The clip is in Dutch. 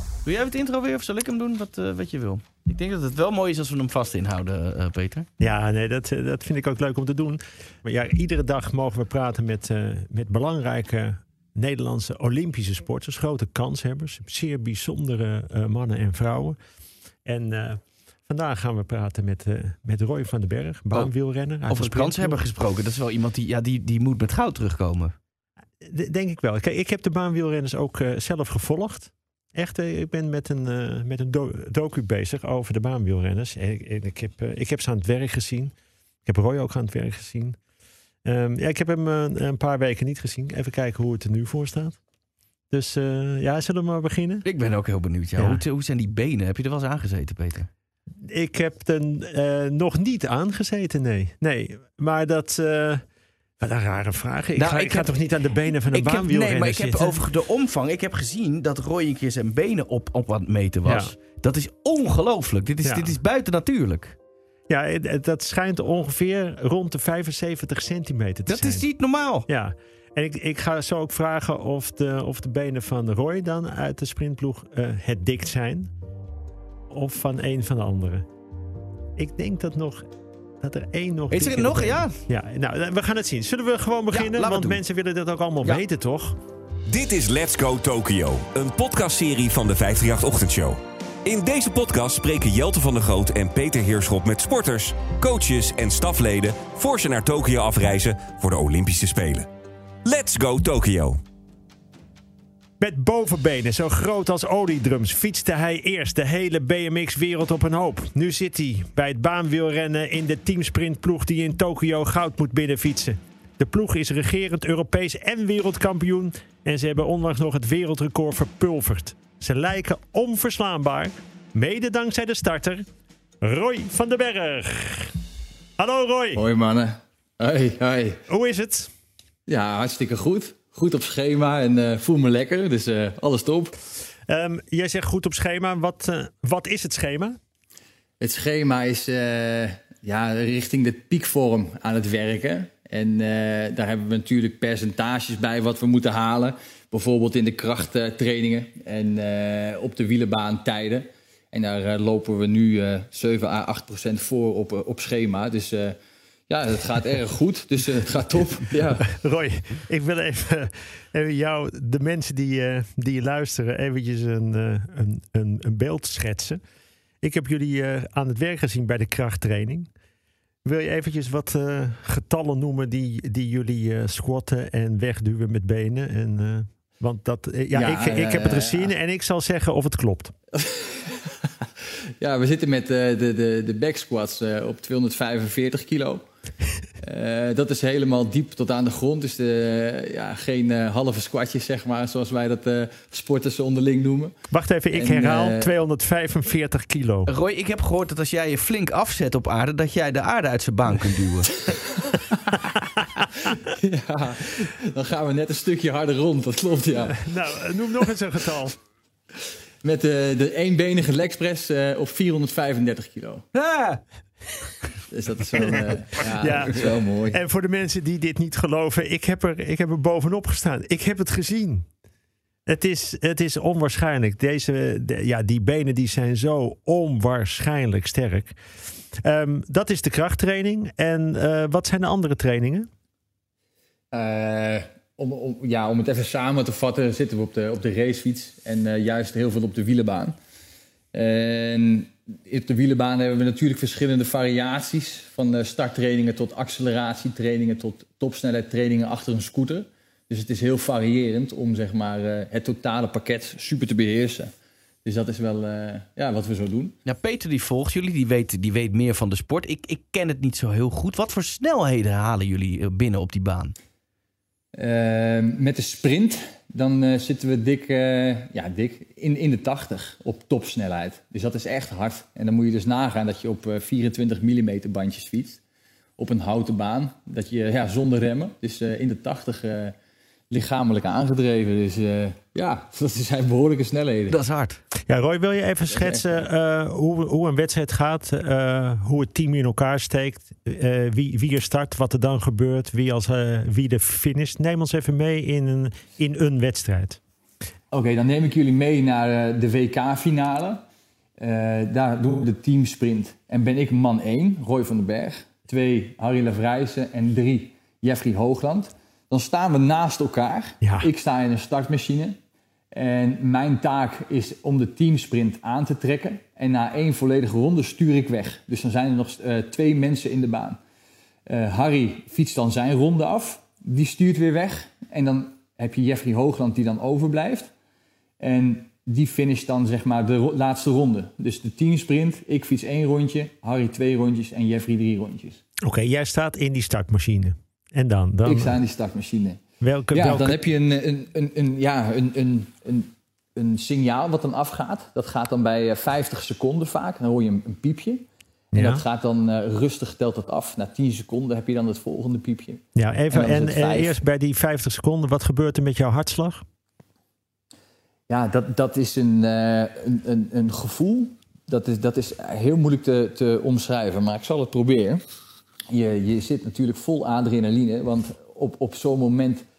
Doe jij het intro weer of zal ik hem doen? Wat, eh, wat je wil. Ik denk dat het wel mooi is als we hem vast inhouden, eh, Peter. Ja, nee, dat, eh, dat vind ik ook leuk om te doen. Maar ja, iedere dag mogen we praten met, eh, met belangrijke Nederlandse Olympische sporters. Grote kanshebbers. Zeer bijzondere eh, mannen en vrouwen. En eh, vandaag gaan we praten met, eh, met Roy van den Berg, baanwielrenner. uit Over de het kans hebben sprintploeg. gesproken. Dat is wel iemand die, ja, die, die moet met goud terugkomen. Denk ik wel. Kijk, ik heb de baanwielrenners ook eh, zelf gevolgd. Echt, eh, ik ben met een, eh, met een do- docu bezig over de baanwielrenners. En ik, en ik, heb, ik heb ze aan het werk gezien. Ik heb Roy ook aan het werk gezien. Ehm, ja, ik heb hem een paar weken niet gezien. Even kijken hoe het er nu voor staat. Dus ja, zullen we maar beginnen? Ik ben ook heel benieuwd. Ja. Ja. Hoe, hoe zijn die benen? Heb je er wel eens aangezeten, Peter? Ik heb er nog niet aangezeten, nee. Nee, maar dat... wat een rare vraag. Ik, Nou, ga, ik ik ga toch niet aan de benen van een baanwielrenner nee, maar ik heb zitten? over de omvang. Ik heb gezien dat Roy een keer zijn benen op, op aan het meten was. Dat is ongelooflijk. Dit is, Ja. dit is buiten natuurlijk. Ja, dat schijnt ongeveer rond de 75 centimeter te Dat zijn. is niet normaal. Ja, en ik, ik ga zo ook vragen of de, of de benen van Roy dan uit de sprintploeg eh, het dikt zijn. Of van een van de anderen. Ik denk dat, nog, dat er één nog... Is er nog? Ja. Ja, nou, we gaan het zien. Zullen we gewoon beginnen? Want mensen willen dat ook allemaal Ja. weten, toch? Dit is Let's Go Tokyo, een podcastserie van de 538 Ochtendshow. In deze podcast spreken Jelte van der Groot en Peter Heerschop met sporters, coaches en stafleden voor ze naar Tokio afreizen voor de Olympische Spelen. Let's Go Tokyo. Met bovenbenen zo groot als oliedrums fietste hij eerst de hele BMX-wereld op een hoop. Nu zit hij bij het baanwielrennen in de teamsprintploeg die in Tokio goud moet binnenfietsen. De ploeg is regerend Europees en wereldkampioen en ze hebben onlangs nog het wereldrecord verpulverd. Ze lijken onverslaanbaar, mede dankzij de starter Roy van den Berg. Hallo Roy, Hoi mannen. Hoi, hoi. hoe is het? Ja, hartstikke goed. Goed op schema en eh, voel me lekker, dus eh, alles top. Ehm, jij zegt goed op schema. Wat, eh, wat is het schema? Het schema is ja, richting de piekvorm aan het werken. En daar hebben we natuurlijk percentages bij wat we moeten halen. Bijvoorbeeld in de krachttrainingen en op de wielenbaan tijden. En daar lopen we nu eh 7 à 8 procent voor op, op schema. Dus ja, het gaat erg goed. Dus eh, het gaat top. Ja. Roy, ik wil even, even jou, de mensen die, eh, die luisteren, eventjes een, eh, een, een, een beeld schetsen. Ik heb jullie aan het werk gezien bij de krachttraining. Wil je eventjes wat getallen noemen die, die jullie squatten en wegduwen met benen? En, want dat, ja, Ja, ik, ik heb het gezien en ik zal zeggen of het klopt. Ja, we zitten met de, de, de back squats op 245 kilo. Eh, dat is helemaal diep tot aan de grond. Dus de, ja, geen eh, halve squatjes, zeg maar, zoals wij dat eh, sporters onderling noemen. Wacht even, ik En, herhaal eh, 245 kilo. Roy, ik heb gehoord dat als jij je flink afzet op aarde, dat jij de aarde uit zijn baan kunt duwen. ja, dan gaan we net een stukje harder rond, dat klopt, ja. Nou, eh, noem nog eens een getal. Met de, de eenbenige legpress eh op 435 kilo. Ah, Dus dat is wel, eh, ja, Ja. dat is wel mooi. En voor de mensen die dit niet geloven, ik heb er, ik heb er bovenop gestaan. Ik heb het gezien. Het is, het is onwaarschijnlijk. Deze, de- ja, die benen die zijn zo onwaarschijnlijk sterk. Ehm, dat is de krachttraining. En eh, wat zijn de andere trainingen? Eh, om, om, ja, om het even samen te vatten, zitten we op de, op de racefiets en eh, juist heel veel op de wielenbaan. En op de wielenbaan hebben we natuurlijk verschillende variaties. Van eh, starttrainingen tot acceleratietrainingen tot topsnelheidtrainingen achter een scooter. Dus het is heel variërend om zeg maar, eh, het totale pakket super te beheersen. Dus dat is wel eh, ja, wat we zo doen. Nou, Peter die volgt jullie, die weet, die weet meer van de sport. Ik, ik ken het niet zo heel goed. Wat voor snelheden halen jullie binnen op die baan? Eh, met de sprint, dan eh, zitten we dik, eh, ja, dik in, in de 80 op topsnelheid. Dus dat is echt hard. En dan moet je dus nagaan dat je op eh, 24 mm bandjes fietst. Op een houten baan. Dat je ja, zonder remmen. Dus in de 80 eh, lichamelijk aangedreven. Dus eh, ja, dat zijn behoorlijke snelheden. Dat is hard. Ja, Roy, wil je even schetsen eh, hoe, hoe een wedstrijd gaat? eh, hoe het team in elkaar steekt? eh, wie, wie er start, wat er dan gebeurt? Wie, als, eh, wie de finish? Neem ons even mee in een, in een wedstrijd. Oké, dan neem ik jullie mee naar de WK-finale. Eh, daar doen we de teamsprint. En ben ik man 1, Roy van den Berg. 2, Harry Lavrijsen. En 3, Jeffrey Hoogland. Dan staan we naast elkaar. Ja. Ik sta in een startmachine. En mijn taak is om de teamsprint aan te trekken. En na één volledige ronde stuur ik weg. Dus dan zijn er nog eh, twee mensen in de baan. Eh, Harry fietst dan zijn ronde af. Die stuurt weer weg. En dan heb je Jeffrey Hoogland die dan overblijft. En die finisht dan zeg maar de laatste ronde. Dus de teamsprint. Ik fiets één rondje. Harry twee rondjes. En Jeffrey drie rondjes. Oké, jij staat in die startmachine. En dan? dan Ik sta in die startmachine. welke, Ja, welke, dan heb je een, een, een, een, ja, een, een, een, een signaal wat dan afgaat. Dat gaat dan bij eh, 50 seconden vaak. Dan hoor je een, piepje. En Ja. dat gaat dan eh, rustig, telt dat af. Na 10 seconden heb je dan het volgende piepje. Ja, even. en eh, eerst bij die 50 seconden, wat gebeurt er met jouw hartslag? Ja, dat, dat is een, eh, een, een, een gevoel. Dat is, dat is heel moeilijk te, te omschrijven, maar ik zal het proberen. Je, je zit natuurlijk vol adrenaline, want op, op zo'n moment